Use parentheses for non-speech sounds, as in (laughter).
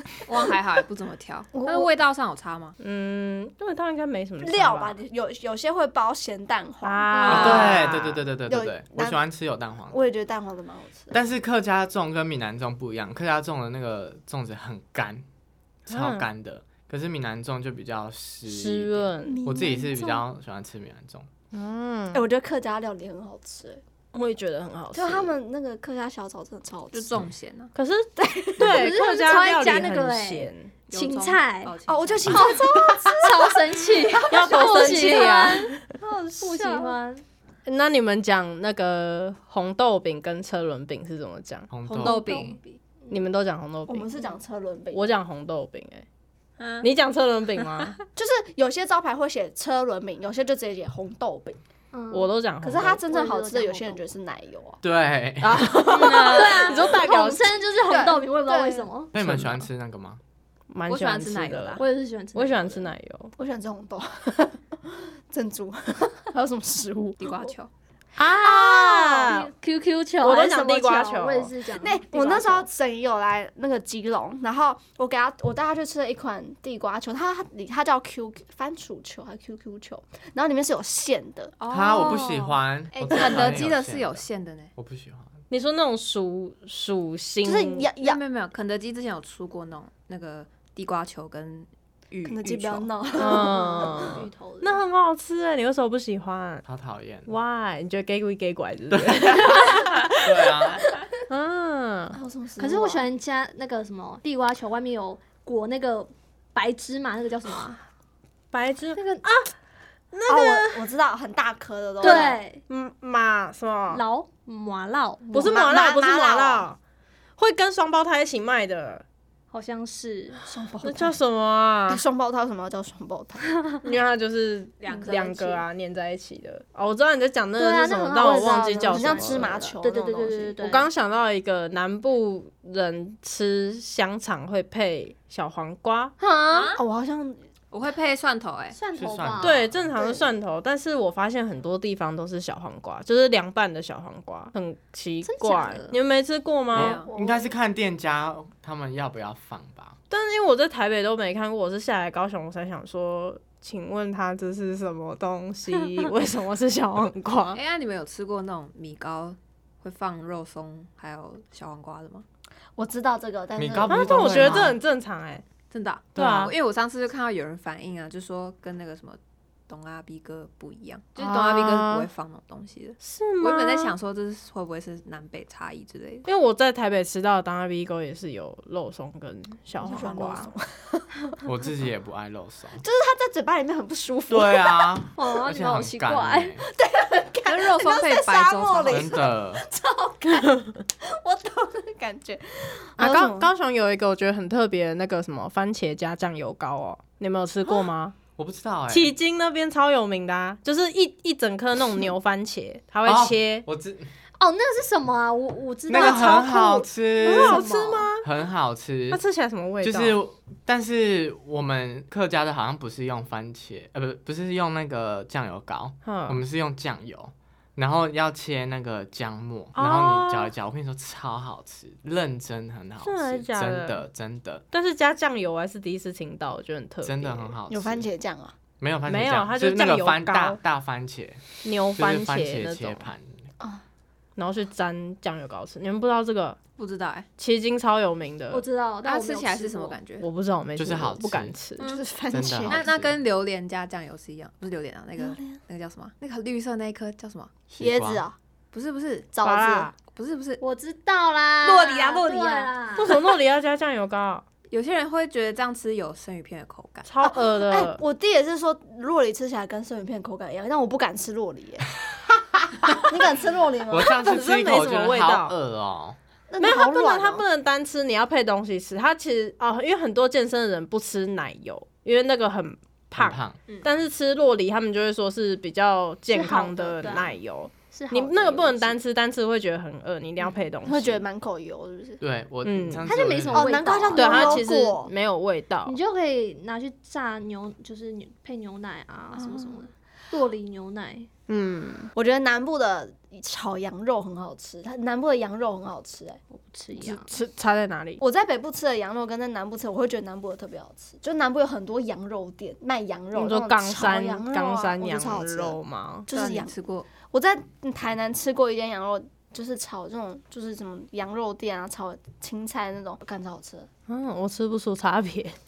我还好，也不怎么挑。我但是味道上有差吗？嗯，因为它应该没什么差料吧，吧？你有有些会包咸蛋黄，啊哦，对对对对对对有对，我南喜欢吃有蛋黄的。我也觉得蛋黄的蛮好吃的。但是客家粽跟闽南粽不一样，客家粽的那个粽子很干，超嗯干的，可是闽南粽就比较湿一湿点。润， (laughs) 我自己是比较喜欢吃闽南粽，嗯哎、，我觉得客家料理很好吃、哎我也觉得很好吃。就啊他们那个客家小炒真的超好就吃。嗯重咸啊呢、可是可对是他客们家超爱料理加那个很欸咸，油芹葱菜 (laughs) 哦，我就芹喜欢吃，超生气，要多不生气喜啊！欢，不不喜欢。那你们讲那个红豆饼跟车轮饼是怎么讲？红红豆豆饼，你们都讲红豆我们饼，是讲车轮饼，我讲红豆饼、哎、嗯你讲车轮饼吗？就是有些招牌会写车轮饼，有些就直接写红豆饼。嗯我都讲可哦红豆饼，是它真正好吃的，我也有有些人觉得是奶油啊。对，啊，你说大 (laughs) 表统称就是红豆饼，我也不知道为什么。那你们喜欢吃那个吗？蛮我喜欢吃吃奶油的的啊我也是喜欢吃，我喜欢吃。奶油我喜欢吃红豆， (laughs) 珍珠， (laughs) 还有什么食物？地瓜 (laughs) 球，啊 QQ 球，我都还是讲什么地瓜球我也是讲地瓜那球。我那时候沈有来那个基隆，然后我给他我带他去吃了一款地瓜球，它它里它叫 Q 番薯球还是 QQ 球，然后里面是有馅的，它我不喜。欢，哦哎、我肯德基的的是有，馅的呢。我不喜欢。你说那种属属性，就是咬没有咬。没有没有，肯德基之前有出过那种那个地瓜球跟芋肯德基芋不要球闹，(laughs) 嗯芋，头的，那很好吃哎，你为什么不喜欢好讨厌。 ？Why？你觉得 gay 鬼 gay 拐是不是？对啊，嗯，还有什么食物啊可是我喜欢加那个什么地瓜球，外面有裹那个白芝麻，那个叫什么啊？白芝那个哦，我我知道很大颗的东西，，对，嗯马什么？老麻烙，不是麻麻辣，麻不是麻麻辣，会跟双胞胎一起卖的，好像是双胞那胎叫什么啊 (laughs) 哎？双胞胎为什么要叫双胞胎？因为它就是两个两个啊，粘在一起的。哦，我知道你在讲那对个啊是什那么，很但好我吃忘啊记那叫很什很么像了芝麻球对对那种对东对西，对对对。我刚刚想到一个，南部人吃香肠会配小黄瓜，啊，哦，我好像我会配蒜头哎、蒜头是蒜吧？头对，正常的蒜头，但是我发现很多地方都是小黄瓜，就是凉拌的小黄瓜，很奇真假怪的。你们没吃过没吗？有，应该是看店家他们要不要放吧。但是因为我在台北都没看过，我是下来高雄我才想说，请问它这是什么东 (laughs) 西？为什么是小黄瓜哎、？那你们有吃过那种米糕会放肉松还有小黄瓜的吗？我知道这个，但是米糕不啊是，但都我会觉得这吗很正常哎、真的啊、对啊因为我上次就看到有人反映啊，就说跟那个什么东阿 B 哥不一样，就是东阿 B 哥是不会放那种东西的。是我吗？原本在想，说这是会不会是南北差异之类的，因为我在台北吃到的当阿 B 沟也是有肉松跟小我不喜黄欢肉瓜，松 (laughs) 我自己也不爱肉松。它在嘴巴里面很不舒服。对啊，哦，而你且们好很奇干怪，欸，跟肉松配白粥超好你吃都在沙真漠的。我懂那个感觉。啊，还有什高么高雄有一个我觉得很特别的那个什么番茄加酱油糕哦，你们有吃过 (gasps) 吗？我不知道 (laughs) 哎、迄今那边超有名的、啊，就是一一整颗那种牛番茄，它哦会切，我知哦，那个是什么啊？我我知道，那个超很酷好吃，很好吃吗？很好吃它。吃起来什么味就道？是，但是我们客家的好像不是用番茄，呃，不，不是用那个酱油膏，我嗯，们是用酱油，然后要切那个姜末，哦然后你搅一搅，我跟你说超好吃，认真很好真的吃，假真的的真的但是加酱油我还是第一次听到，我觉得很特别，真的很好吃。有番，茄酱啊？没有番没茄有酱，它就就是那酱个油番大膏大番茄，牛就是番茄茄那切种，盘。然后去沾酱油膏吃。你们不知道这个不知道哎、迄今超有名的我，知道，哦但它我没吃有起来吃是什么过感觉？我不知道，我没就是吃过好吃不敢吃。嗯就是嗯番真的好茄吃那那跟榴莲加酱油是一样，不是榴莲啊，那个那个叫什么？那个绿色那一颗叫什么？西椰瓜子啊，不是不是枣好子啦。不是不是，我知道啦，洛里啊洛里啊啊为什么那里要加酱油膏？啊有些人会觉得这样吃有生鱼片的口感。超恶啊哎、的！我弟也是说洛梨吃起来跟生鱼片口感一样，但我不敢吃洛梨 (laughs) 耶。你敢吃洛梨吗我？上 (laughs) 次本吃身一没口什觉么味得好道饿哦、那没有，好它不软能，它哦不能单吃，你要配东西吃。它其实啊、因为很多健身的人不吃奶油，因为那个很很胖。胖，但是吃洛梨，他们就会说是比较健康是好的对啊奶油。是好你的嗯那个不能有单吃，单吃会觉得很饿，你一定要配东西。会觉得满口油，是不是？对我，嗯上它次就我没就什么哦，味难怪道像啊对它牛其油实果，没有味道你。就可以拿去榨牛，就是牛配牛奶啊，什么什么的，洛梨牛奶。嗯，我觉得南部的炒羊肉很好吃，它南部的羊肉很好吃、哎，我不吃 (laughs) 羊，吃差在哪里？我在北部吃的羊肉跟在南部吃的，我会觉得南部的特别好吃。就南部有很多羊肉店卖羊肉，你那说种冈炒山羊肉啊冈山我觉得超好羊吃的肉吗？就不是知道羊啊你。吃过我在台南吃过一间羊肉，就是炒这种就是什么羊肉店啊，炒青菜那种，感觉好吃的。嗯，我吃不出差别。